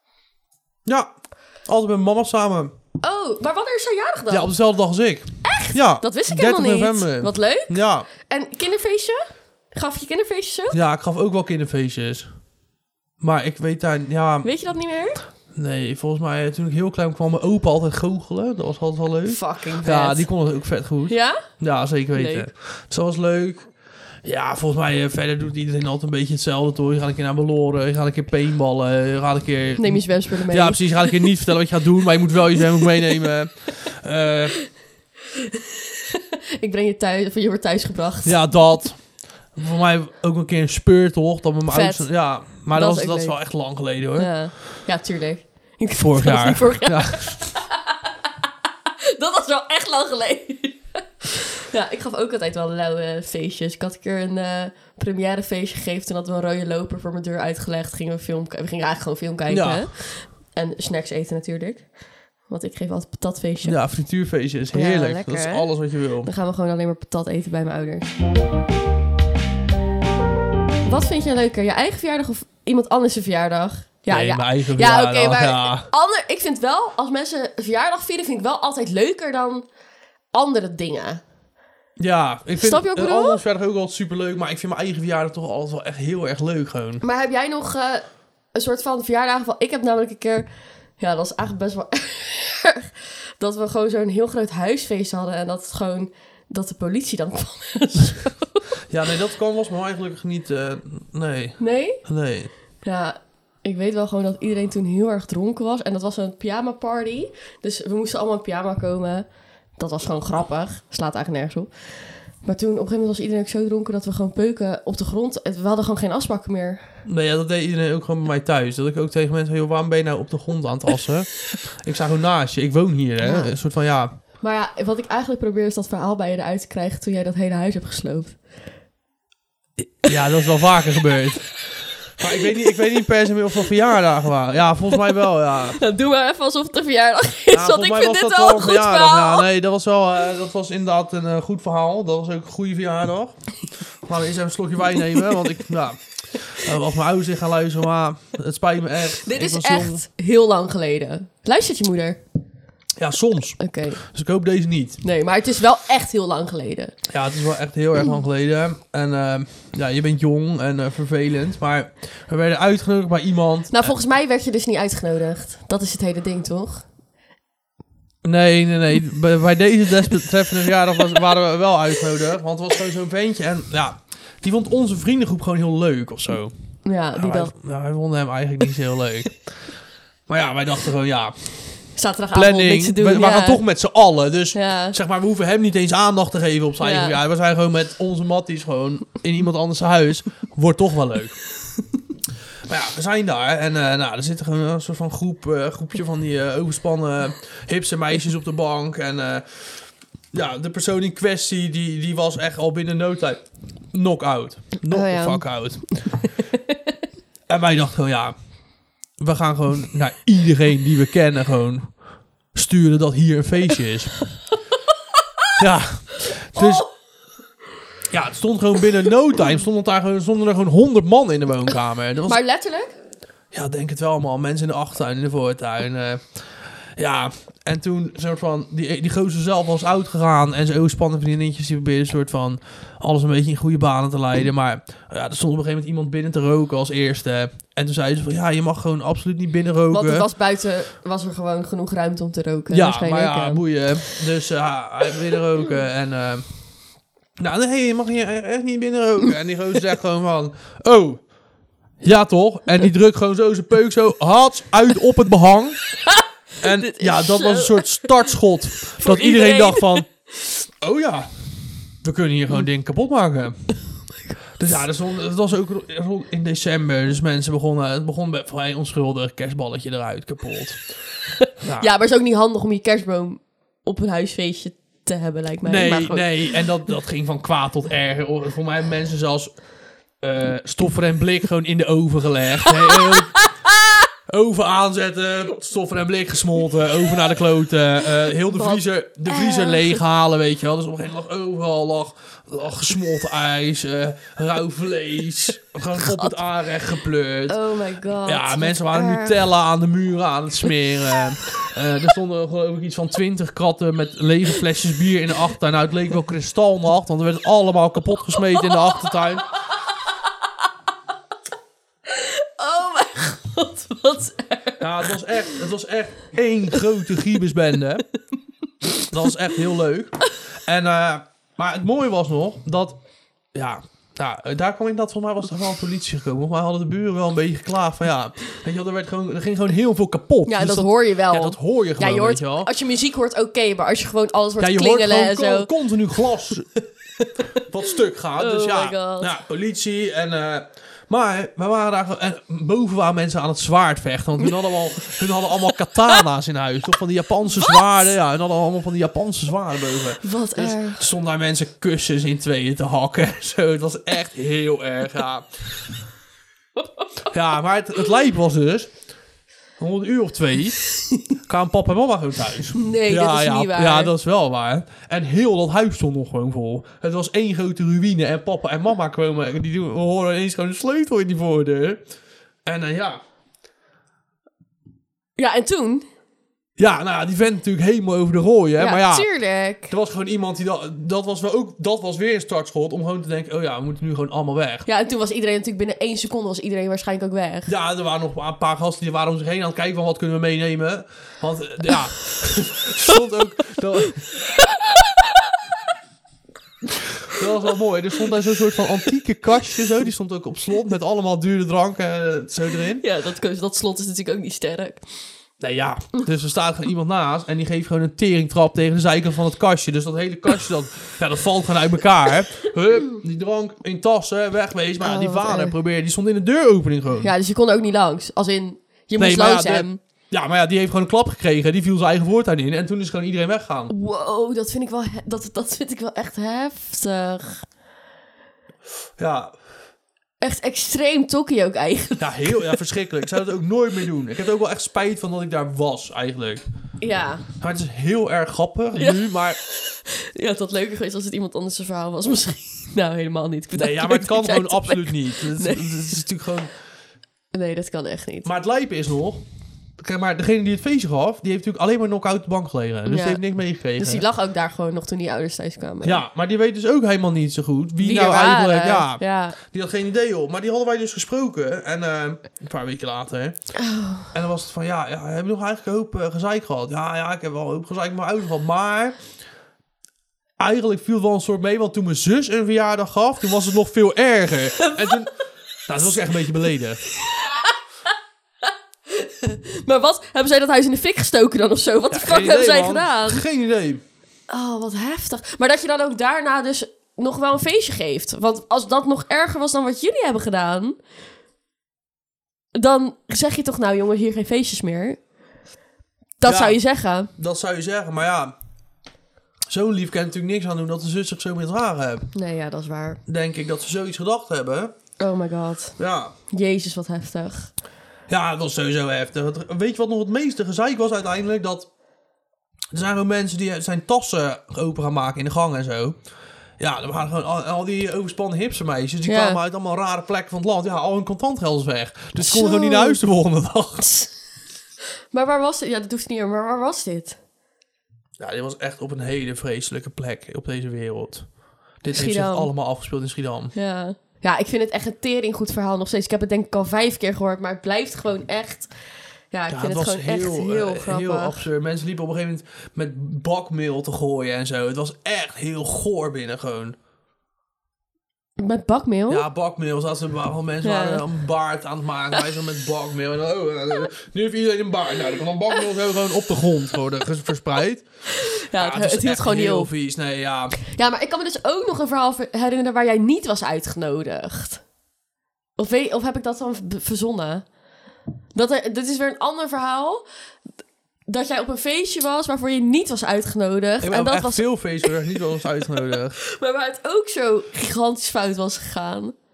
Ja, altijd met mama samen. Oh, maar wanneer is jouw jarig dan? Ja, op dezelfde dag als ik. Echt? Ja. dat wist ik 30 helemaal niet. november. Wat leuk. Ja. En kinderfeestje? Gaf je kinderfeestjes ook? ja, ik gaf ook wel kinderfeestjes. Maar ik weet daar, ja, Weet je dat niet meer? nee, volgens mij eh, toen ik heel klein kwam, mijn opa altijd goochelen. Dat was altijd wel leuk. Fucking vet. Ja, die kon het ook vet goed. Ja? Ja, zeker weten. Leuk. Dus dat was leuk. Ja, volgens mij eh, verder doet iedereen altijd een beetje hetzelfde, toch? Je gaat een keer naar Beloren, je gaat een keer paintballen, je gaat een keer... Neem je zwemspullen mee. Ja, precies. Je gaat een keer niet vertellen wat je gaat doen, maar je moet wel je zwemboek meenemen. Eh, ik breng je thuis, of je wordt thuisgebracht. ja, dat. Voor mij ook een keer een speurtocht. Dat met mijn Vet. ouders, ja, maar Dat dat, is ook was, dat is leuk. wel echt lang geleden hoor. Ja, ja tuurlijk. Vorig Dat was niet jaar. vorig Ja. Dat was wel echt lang geleden. Ja, ik gaf ook altijd wel lauwe feestjes. Ik had een keer een eh premièrefeestje gegeven. Toen hadden we een rode loper voor mijn deur uitgelegd. Gingen we, film, we gingen eigenlijk gewoon film kijken. Ja. En snacks eten natuurlijk. Want ik geef altijd patatfeestje. Ja, frituurfeestje is Ja, heerlijk. lekker, dat is hè? alles wat je wil. Dan gaan we gewoon alleen maar patat eten bij mijn ouders. Wat vind je leuker? Je eigen verjaardag of iemand anders zijn verjaardag? Ja, nee, ja. mijn eigen Ja, oké, verjaardag, maar- ja. Ander, ik vind wel, als mensen een verjaardag vieren, vind ik wel altijd leuker dan andere dingen. Ja, ik vind Snap je wat ik een bedoel? andere verjaardag ook altijd superleuk. Maar ik vind mijn eigen verjaardag toch altijd wel echt heel erg leuk gewoon. Maar heb jij nog eh, een soort van verjaardag? van- Ik heb namelijk een keer... Ja, dat is eigenlijk best wel erg. Dat we gewoon zo'n heel groot huisfeest hadden. En dat het gewoon... Dat de politie dan kwam. Ja, nee, dat kan was me eigenlijk niet... eh, nee, Nee? nee. Ja, ik weet wel gewoon dat iedereen toen heel erg dronken was. En dat was een pyjama party. Dus we moesten allemaal in pyjama komen. Dat was gewoon grappig. Slaat eigenlijk nergens op. Maar toen op een gegeven moment was iedereen ook zo dronken dat we gewoon peuken op de grond. Het- We hadden gewoon geen afspraken meer. Nee, ja, dat deed iedereen ook gewoon bij mij thuis. Dat ik ook tegen mensen... Joh, waarom ben je nou op de grond aan het assen? ik sta gewoon naast je. Ik woon hier, hè. Ja. Een soort van, ja... Maar ja, wat ik eigenlijk probeer is dat verhaal bij je eruit te krijgen toen jij dat hele huis hebt gesloopt. Ja, dat is wel vaker gebeurd. Maar ik weet niet, ik weet niet per se meer of dat verjaardagen waren. Ja, volgens mij wel, ja. Nou, doe maar even alsof het een verjaardag is, Ja, want volgens ik mij vind was dit dat wel een goed verjaardag. verhaal. Ja, nee, dat was wel, eh, dat was inderdaad een eh, goed verhaal. Dat was ook een goede verjaardag. We gaan eerst even een slokje wijn nemen, want ik, nou, eh, als mijn ouders dit gaan luisteren, maar het spijt me echt. Dit nou, Ik is was jong. echt heel lang geleden. Luistert je moeder? Ja, soms. Oké. Dus ik hoop deze niet. Nee, maar het is wel echt heel lang geleden. Ja, het is wel echt heel erg lang geleden. En eh, ja, je bent jong en eh, vervelend, maar we werden uitgenodigd bij iemand. Nou, volgens mij werd je dus niet uitgenodigd. Dat is het hele ding, toch? Nee, nee, nee. Bij, bij deze desbetreffende verjaardag was, waren we wel uitgenodigd. Want het was gewoon zo'n ventje. En ja, die vond onze vriendengroep gewoon heel leuk of zo. Ja, die Nou, wij, dat. nou, wij vonden hem eigenlijk niet zo heel leuk. Maar ja, wij dachten gewoon, ja, Zaterdagavond niks planning. te We, doen. we ja. gaan toch met z'n allen. Dus Ja. zeg maar, we hoeven hem niet eens aandacht te geven op zijn Ja. eigen verjaardag. We zijn gewoon met onze matties gewoon in iemand anders huis. Wordt toch wel leuk. Maar ja, we zijn daar en eh nou, er zitten gewoon een soort van groep, eh, groepje van die eh, overspannen hipse meisjes op de bank. En eh, ja, de persoon in kwestie, die, die was echt al binnen no time knock-out. Knock Oh ja. the fuck out. en wij dachten gewoon, ja, we gaan gewoon naar iedereen die we kennen gewoon sturen dat hier een feestje is. ja, dus... Oh. Ja, het stond gewoon binnen no time. Stonden, daar gewoon, stonden er gewoon 100 man in de woonkamer. Dat was, Maar letterlijk? Ja, denk het wel allemaal. Mensen in de achtertuin, in de voortuin. eh. ja, en toen soort van... Die, die gozer zelf was oud gegaan. En zijn oogspannen vriendinnetjes die probeerden soort van... Alles een beetje in goede banen te leiden. Maar ja, er stond op een gegeven moment iemand binnen te roken als eerste. En toen zeiden ze van... Ja, je mag gewoon absoluut niet binnen roken. Want het was buiten, was er gewoon genoeg ruimte om te roken. Ja, maar waarschijnlijk. ja, boeien. Dus eh, hij wil binnen roken en... eh, nou, nee, je mag hier e- echt niet binnen roken. En die gozer zegt gewoon van... Oh, ja toch? En die drukt gewoon zo zijn peuk zo hats uit op het behang. En Dit is ja, dat zo- was een soort startschot. dat iedereen, iedereen. dacht van... Oh ja, we kunnen hier gewoon dingen kapot Oh maken. Dus ja, dat, stond- dat was ook ro- rond in december. Dus mensen begonnen... Het begon bij vrij onschuldig. Kerstballetje eruit, kapot. ja, maar het is ook niet handig om je kerstboom op een huisfeestje te hebben, lijkt mij. Nee, maar goed. nee. En dat, dat ging van kwaad tot erger. O, Voor mij hebben mensen zelfs eh stoffer en blik gewoon in de oven gelegd. Hey, eh, oven aanzetten, stoffer en blik gesmolten, oven naar de kloten. eh, heel de Wat vriezer, de vriezer erg. leeghalen, weet je wel. Dus op een gegeven moment lag overal lag, lag gesmolten ijs, eh, rauw vlees. gewoon op het aanrecht gepleurd. Oh my god. Ja, wat mensen waren erg. Nutella aan de muren aan het smeren. Eh, er stonden geloof ik iets van twintig kratten met lege flesjes bier in de achtertuin. Nou, het leek wel kristalnacht, want er werd het allemaal kapot gesmeten in de achtertuin. Oh mijn god, wat erg. Ja, het was echt, het was echt één grote giebesbende. Dat was echt heel leuk. En, eh, maar het mooie was nog dat, ja, nou, daar kwam ik dat, volgens mij was er wel politie gekomen. Volgens mij hadden de buren wel een beetje geklaagd van, ja, weet je wel, er, werd gewoon, er ging gewoon heel veel kapot. Ja, Dus dat, hoor je wel. Ja, dat hoor je Ja, gewoon, je hoort, weet je wel. als je muziek hoort, oké, maar als je gewoon alles hoort Ja, je hoort klingelen gewoon en zo. con- continu glas wat stuk gaat. Oh dus ja, my God. ja, politie en... eh, Maar we waren daar... En boven waren mensen aan het zwaard vechten. Want hun hadden, al, hun hadden allemaal katana's in huis. Toch van die Japanse zwaarden. Ja, hun hadden allemaal van die Japanse zwaarden boven. Wat Dus erg. stonden daar mensen kussens in tweeën te hakken. en Zo, het was echt heel erg, ja. Ja, maar het, het lijp was dus... Om een uur of twee kwamen papa en mama gewoon thuis. Nee, dat is ja, niet waar. Ja, dat is wel waar. En heel dat huis stond nog gewoon vol. Het was één grote ruïne. En papa en mama kwamen... en Die doen- we horen ineens gewoon een sleutel in die voordeur. En eh, ja... Ja, en toen? Ja, nou, die vent natuurlijk helemaal over de rooi, hè. ja, maar ja, tuurlijk. er was gewoon iemand die... Dat, dat was wel ook... Dat was weer een startschot om gewoon te denken... Oh ja, we moeten nu gewoon allemaal weg. Ja, en toen was iedereen natuurlijk binnen één seconde was iedereen waarschijnlijk ook weg. Ja, er waren nog een paar gasten die waren om zich heen aan het kijken van wat kunnen we meenemen. Want eh, ja, stond ook... Dat, dat was wel mooi. Er stond daar zo'n soort van antieke kastje zo. Die stond ook op slot met allemaal dure dranken eh, zo erin. Ja, dat, keus- dat slot is natuurlijk ook niet sterk. Nee, ja. Dus er staat gewoon iemand naast en die geeft gewoon een teringtrap tegen de zijkant van het kastje. Dus dat hele kastje, dat, ja, dat valt gewoon uit elkaar. Hup, die drank in tassen, wegwezen. Maar ja, die Oh, wat vader erg. probeerde, die stond in de deuropening gewoon. Ja, dus je kon er ook niet langs. Als in, je Nee, moest maar ja, langs de- hem. Ja, maar ja, die heeft gewoon een klap gekregen. Die viel zijn eigen voortuin in. En toen is gewoon iedereen weggegaan. Wow, dat vind ik wel, he- dat, dat vind ik wel echt heftig. Ja, Echt extreem tokkie ook eigenlijk. ja heel ja, verschrikkelijk. Ik zou dat ook nooit meer doen. Ik heb er ook wel echt spijt van dat ik daar was, eigenlijk. Ja, Maar het is heel erg grappig Ja. nu, maar... ja het had leuker geweest als het iemand anders zijn verhaal was misschien. Nou, helemaal niet. Ik vind Nee, ja, maar het kan leuk dat jij gewoon absoluut niet. Het, is- Nee. het is natuurlijk gewoon... Nee, dat kan echt niet. Maar het lijpen is nog... Kijk, maar degene die het feestje gaf, die heeft natuurlijk alleen maar knock-out de bank gelegen. Ja. Dus die heeft niks meegekregen. Dus die lag ook daar gewoon nog toen die ouders thuis kwamen. ja, maar die weet dus ook helemaal niet zo goed wie, Die nou er waren. eigenlijk... Ja, ja. Die had geen idee op. Maar die hadden wij dus gesproken. En eh, een paar weken later. Oh. En dan was het van, ja, ja heb je nog eigenlijk een hoop eh, gezeik gehad? Ja, ja, ik heb wel een hoop gezeik met mijn ouders gehad. Maar eigenlijk viel het wel een soort mee. Want toen mijn zus een verjaardag gaf, toen was het nog veel erger. En toen... Nou, dat was ik echt een beetje beledigd. Maar wat? Hebben zij dat huis in de fik gestoken dan of zo? Wat de Ja, fuck geen hebben idee, zij man. gedaan? Geen idee. Oh, wat heftig. Maar dat je dan ook daarna dus nog wel een feestje geeft. Want als dat nog erger was dan wat jullie hebben gedaan... dan zeg je toch nou jongens, hier geen feestjes meer. Dat Ja. zou je zeggen. Dat zou je zeggen. Maar ja, zo'n lief kan natuurlijk niks aan doen dat de zus zich zo misdragen heeft. Nee, ja, dat is waar. Denk ik dat ze zoiets gedacht hebben. Oh my god. Ja, Jezus, wat heftig. Ja, dat was sowieso heftig. Het- Weet je wat nog het meeste gezeik was uiteindelijk? Dat er zijn gewoon mensen die zijn tassen open gaan maken in de gang en zo. Ja, er waren gewoon al, al die overspannen hipse meisjes. Die Ja. kwamen uit allemaal rare plekken van het land. Ja, al hun contantgeld is weg. Dus ze Zo. konden gewoon niet naar huis de volgende dag. Maar waar was dit? Ja, dat hoeft niet meer. Maar waar was dit? Ja, dit was echt op een hele vreselijke plek op deze wereld. Dit heeft zich Schiedam. allemaal afgespeeld in Schiedam. Ja. Ja, ik vind het echt een tering goed verhaal nog steeds. Ik heb het denk ik al vijf keer gehoord, maar het blijft gewoon echt... Ja, ik Ja, vind het, het was gewoon echt heel, heel eh, grappig. heel absurd. Mensen liepen op een gegeven moment met bakmeel te gooien en zo. Het was echt heel goor binnen gewoon. Met bakmeel? Ja, bakmeel. Zoals ze waren mensen Ja. waren een baard aan het maken. Wij zijn met bakmeel. En, oh, eh, nu heeft iedereen een baard. Nou, dan kan dan bakmeel zo gewoon op de grond worden ges- verspreid. Ja, het, het was hield Ah, dus echt gewoon niet heel op. vies. Nee, ja. Ja, maar ik kan me dus ook nog een verhaal ver- herinneren waar jij niet was uitgenodigd. Of, weet, of heb ik dat dan v- verzonnen? Dat er, dit is weer een ander verhaal. Dat jij op een feestje was waarvoor je niet was uitgenodigd. Ik en heb dat echt was, veel feesten waar ik niet wel eens uitgenodigd. maar waar het ook zo gigantisch fout was gegaan.